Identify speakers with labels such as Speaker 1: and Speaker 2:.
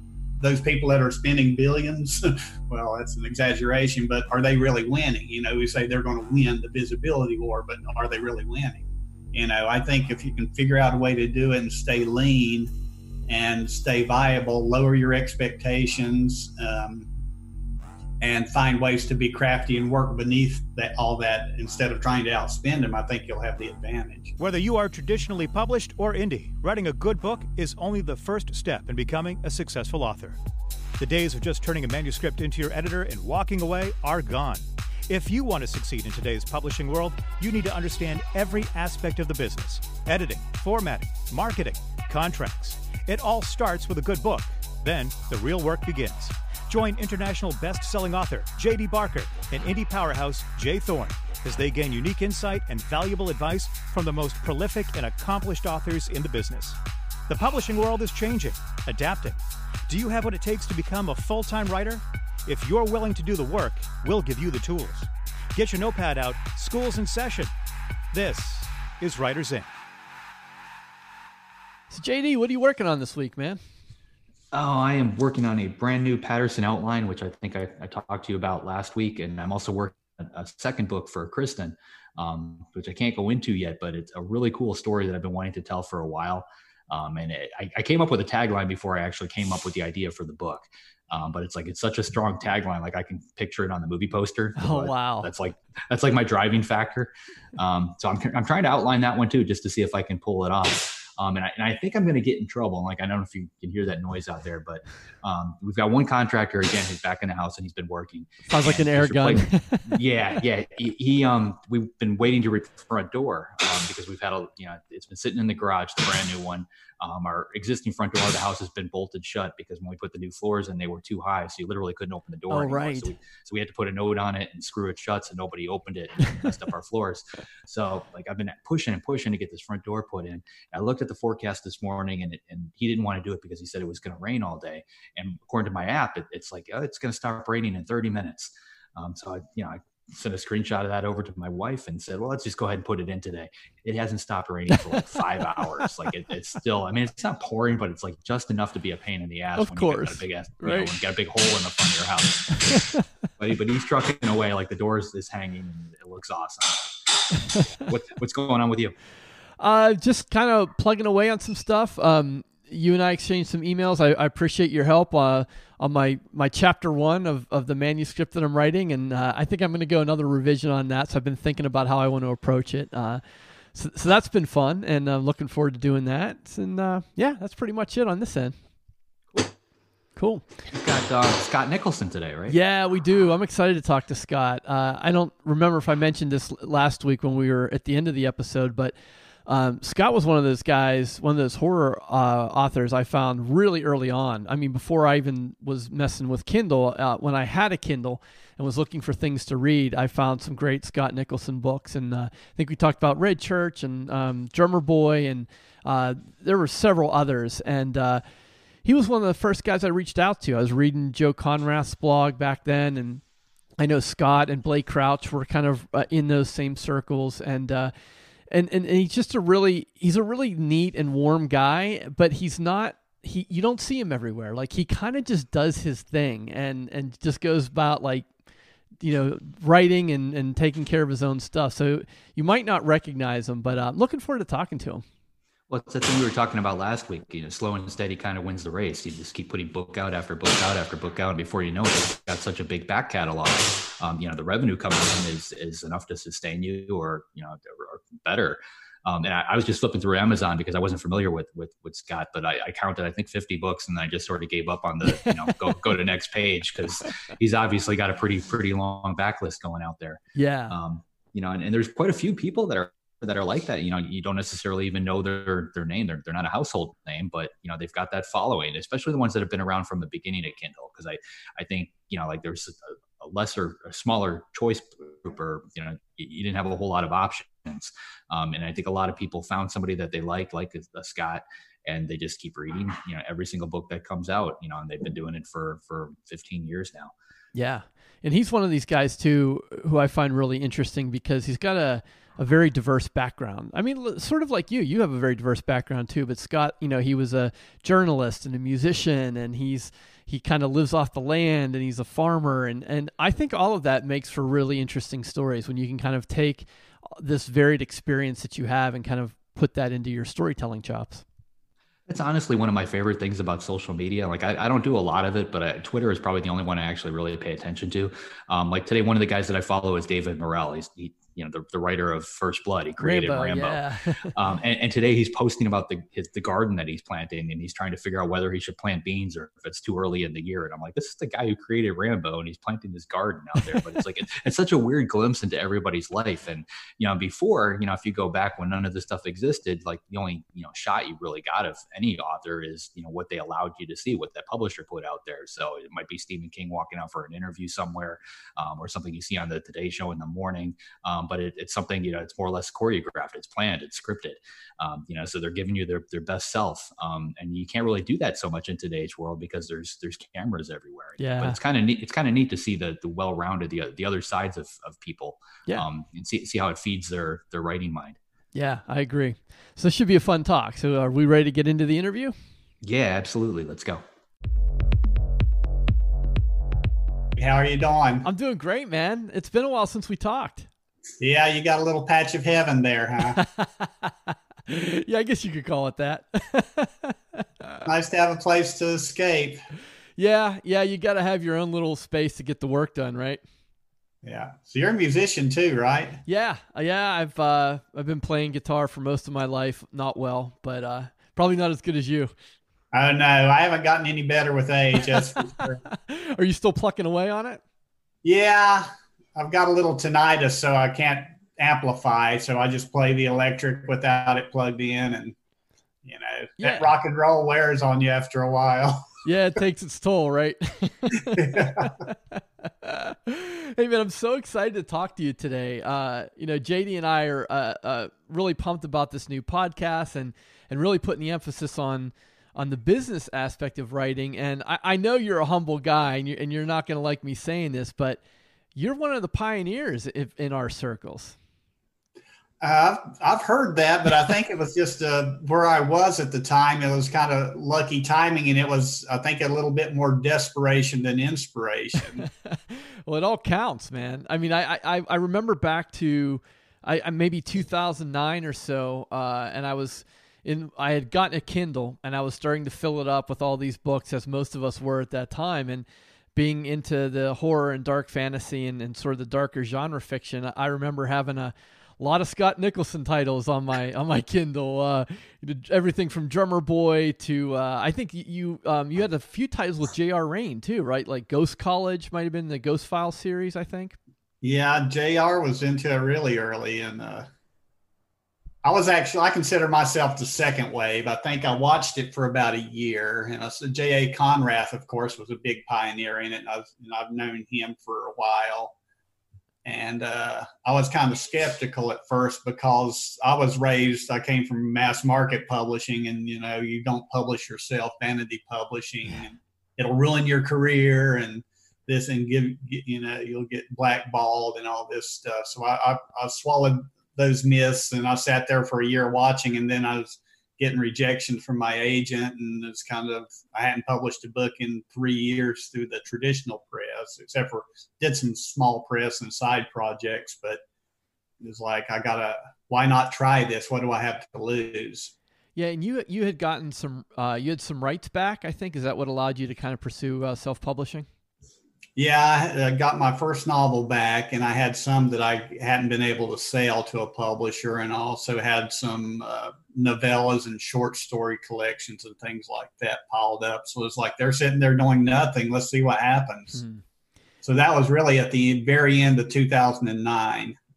Speaker 1: Those people that are spending billions, well, that's an exaggeration, but are they really winning? You know, we say they're going to win the visibility war, but are they really winning? You know, I think if you can figure out a way to do it and stay lean and stay viable, lower your expectations, um, and find ways to be crafty and work beneath that all that instead of trying to outspend them, I think you'll have the advantage.
Speaker 2: Whether you are traditionally published or indie, writing a good book is only the first step in becoming a successful author. The days of just turning a manuscript into your editor and walking away are gone. If you want to succeed in today's publishing world, you need to understand every aspect of the business editing, formatting, marketing, contracts. It all starts with a good book. Then the real work begins. Join international best-selling author J.D. Barker and indie powerhouse J. Thorn as they gain unique insight and valuable advice from the most prolific and accomplished authors in the business. The publishing world is changing, adapting. Do you have what it takes to become a full-time writer? If you're willing to do the work, we'll give you the tools. Get your notepad out, school's in session. This is Writers Inc.
Speaker 3: So JD, what are you working on this week, man?
Speaker 4: Oh, I am working on a brand new Patterson outline, which I think I, I talked to you about last week, and I'm also working on a second book for Kristen, um, which I can't go into yet, but it's a really cool story that I've been wanting to tell for a while. Um, and it, I, I, came up with a tagline before I actually came up with the idea for the book. Um, but it's like it's such a strong tagline, like I can picture it on the movie poster.
Speaker 3: Oh wow,
Speaker 4: that's like that's like my driving factor. Um, so I'm I'm trying to outline that one too, just to see if I can pull it off. Um, and, I, and I think I'm going to get in trouble. Like, I don't know if you can hear that noise out there, but um, we've got one contractor again who's back in the house and he's been working.
Speaker 3: Sounds like an air gun.
Speaker 4: yeah, yeah. He, he, um, we've been waiting to replace the front door um, because we've had a, you know, it's been sitting in the garage, the brand new one. Um, our existing front door of the house has been bolted shut because when we put the new floors in, they were too high, so you literally couldn't open the door.
Speaker 3: Oh,
Speaker 4: anymore.
Speaker 3: right.
Speaker 4: So we, so we had to put a note on it and screw it shut, so nobody opened it and messed up our floors. So like I've been pushing and pushing to get this front door put in. I looked at the forecast this morning, and it, and he didn't want to do it because he said it was going to rain all day. And according to my app, it, it's like oh, it's going to start raining in 30 minutes. Um, so I, you know, I sent a screenshot of that over to my wife and said, "Well, let's just go ahead and put it in today." It hasn't stopped raining for like five hours. Like it, it's still. I mean, it's not pouring, but it's like just enough to be a pain in the ass.
Speaker 3: Of
Speaker 4: when
Speaker 3: course,
Speaker 4: you got a big ass,
Speaker 3: right?
Speaker 4: You know, got a big hole in the front of your house. but, but he's trucking away like the doors is hanging, and it looks awesome. what, what's going on with you?
Speaker 3: Uh, just kind of plugging away on some stuff. Um, you and I exchanged some emails. I, I appreciate your help uh, on my, my chapter one of, of the manuscript that I'm writing, and uh, I think I'm going to go another revision on that. So I've been thinking about how I want to approach it. Uh, so, so that's been fun, and I'm looking forward to doing that. And uh, yeah, that's pretty much it on this end. Cool.
Speaker 4: We've got uh, Scott Nicholson today, right?
Speaker 3: Yeah, we do. I'm excited to talk to Scott. Uh, I don't remember if I mentioned this last week when we were at the end of the episode, but um, Scott was one of those guys, one of those horror uh, authors I found really early on. I mean, before I even was messing with Kindle, uh, when I had a Kindle and was looking for things to read, I found some great Scott Nicholson books. And uh, I think we talked about Red Church and um, Drummer Boy, and uh, there were several others. And uh, he was one of the first guys I reached out to. I was reading Joe Konrath's blog back then, and I know Scott and Blake Crouch were kind of uh, in those same circles. And and, and, and he's just a really he's a really neat and warm guy, but he's not he you don't see him everywhere. Like he kind of just does his thing and and just goes about like you know writing and and taking care of his own stuff. So you might not recognize him, but uh, I'm looking forward to talking to him.
Speaker 4: Well, it's the thing we were talking about last week. You know, slow and steady kind of wins the race. You just keep putting book out after book out after book out, and before you know it, you've got such a big back catalog. Um, you know, the revenue coming in is is enough to sustain you, or you know, or better. Um, and I, I, was just flipping through Amazon because I wasn't familiar with with, with Scott, but I, I, counted I think 50 books, and I just sort of gave up on the you know go go to the next page because he's obviously got a pretty pretty long backlist going out there.
Speaker 3: Yeah.
Speaker 4: Um, you know, and, and there's quite a few people that are that are like that. You know, you don't necessarily even know their their name. They're they're not a household name, but you know they've got that following, especially the ones that have been around from the beginning of Kindle. Because I I think you know like there's a, a lesser, a smaller choice group, or you know you, you didn't have a whole lot of options. Um, and I think a lot of people found somebody that they like, like a, a Scott, and they just keep reading. You know, every single book that comes out. You know, and they've been doing it for for 15 years now.
Speaker 3: Yeah, and he's one of these guys too who I find really interesting because he's got a a very diverse background. I mean, sort of like you. You have a very diverse background too. But Scott, you know, he was a journalist and a musician, and he's he kind of lives off the land, and he's a farmer, and and I think all of that makes for really interesting stories when you can kind of take this varied experience that you have and kind of put that into your storytelling chops.
Speaker 4: It's honestly one of my favorite things about social media. Like I, I don't do a lot of it, but I, Twitter is probably the only one I actually really pay attention to. Um, like today, one of the guys that I follow is David Morrell. He's, he you know the, the writer of First Blood. He created Rambo. Rambo.
Speaker 3: Yeah.
Speaker 4: um, and, and, today he's posting about the his, the garden that he's planting, and he's trying to figure out whether he should plant beans or if it's too early in the year. And I'm like, this is the guy who created Rambo, and he's planting this garden out there. But it's like it, it's such a weird glimpse into everybody's life. And you know, before you know, if you go back when none of this stuff existed, like the only you know shot you really got of any author is you know what they allowed you to see, what that publisher put out there. So it might be Stephen King walking out for an interview somewhere, um, or something you see on the Today Show in the morning. Um, but it, it's something you know it's more or less choreographed it's planned it's scripted um, you know so they're giving you their, their best self um, and you can't really do that so much in today's world because there's there's cameras everywhere
Speaker 3: yeah
Speaker 4: but it's kind of neat it's kind of neat to see the the well-rounded the, the other sides of, of people
Speaker 3: yeah.
Speaker 4: um, and see, see how it feeds their their writing mind
Speaker 3: yeah i agree so this should be a fun talk so are we ready to get into the interview
Speaker 4: yeah absolutely let's go
Speaker 1: how are you doing?
Speaker 3: I'm doing great, man. It's been a while since we talked.
Speaker 1: Yeah, you got a little patch of heaven there,
Speaker 3: huh? yeah, I guess you could call it that.
Speaker 1: nice to have a place to escape.
Speaker 3: Yeah, yeah, you got to have your own little space to get the work done, right?
Speaker 1: Yeah. So you're a musician too, right?
Speaker 3: Yeah, yeah. I've uh, I've been playing guitar for most of my life. Not well, but uh, probably not as good as you.
Speaker 1: Oh no, I haven't gotten any better with age.
Speaker 3: Sure. Are you still plucking away on it?
Speaker 1: Yeah, I've got a little tinnitus, so I can't amplify. So I just play the electric without it plugged in, and you know yeah. that rock and roll wears on you after a while.
Speaker 3: yeah, it takes its toll, right? hey man, I'm so excited to talk to you today. Uh, you know, JD and I are uh, uh, really pumped about this new podcast and and really putting the emphasis on on the business aspect of writing. And I, I know you're a humble guy, and you're, and you're not going to like me saying this, but you're one of the pioneers if, in our circles.
Speaker 1: Uh, I've heard that, but I think it was just uh, where I was at the time. It was kind of lucky timing, and it was, I think, a little bit more desperation than inspiration.
Speaker 3: well, it all counts, man. I mean, I I, I remember back to I, maybe 2009 or so, uh, and I was in. I had gotten a Kindle, and I was starting to fill it up with all these books, as most of us were at that time, and being into the horror and dark fantasy and, and sort of the darker genre fiction, I remember having a lot of Scott Nicholson titles on my on my Kindle. Uh, everything from Drummer Boy to uh, I think you um, you had a few titles with J.R. Rain too, right? Like Ghost College might have been the Ghost File series, I think.
Speaker 1: Yeah, J.R. was into it really early, and uh, I was actually I consider myself the second wave. I think I watched it for about a year, and I said J.A. Konrath, of course, was a big pioneer in it. And I've, and I've known him for a while, and uh, I was kind of skeptical at first because I was raised. I came from mass market publishing, and you know you don't publish yourself, vanity publishing, and it'll ruin your career and this and give you know you'll get blackballed and all this stuff. So I, I, I swallowed those myths. And I sat there for a year watching, and then I was getting rejection from my agent, and it's kind of I hadn't published a book in three years through the traditional press, except for did some small press and side projects, but it was like I gotta why not try this? What do I have to lose?
Speaker 3: Yeah, and you you had gotten some uh, you had some rights back. I think is that what allowed you to kind of pursue uh, self publishing.
Speaker 1: Yeah, I got my first novel back, and I had some that I hadn't been able to sell to a publisher, and I also had some uh, novellas and short story collections and things like that piled up. So it's like they're sitting there doing nothing. Let's see what happens. Hmm. So that was really at the very end of 2009.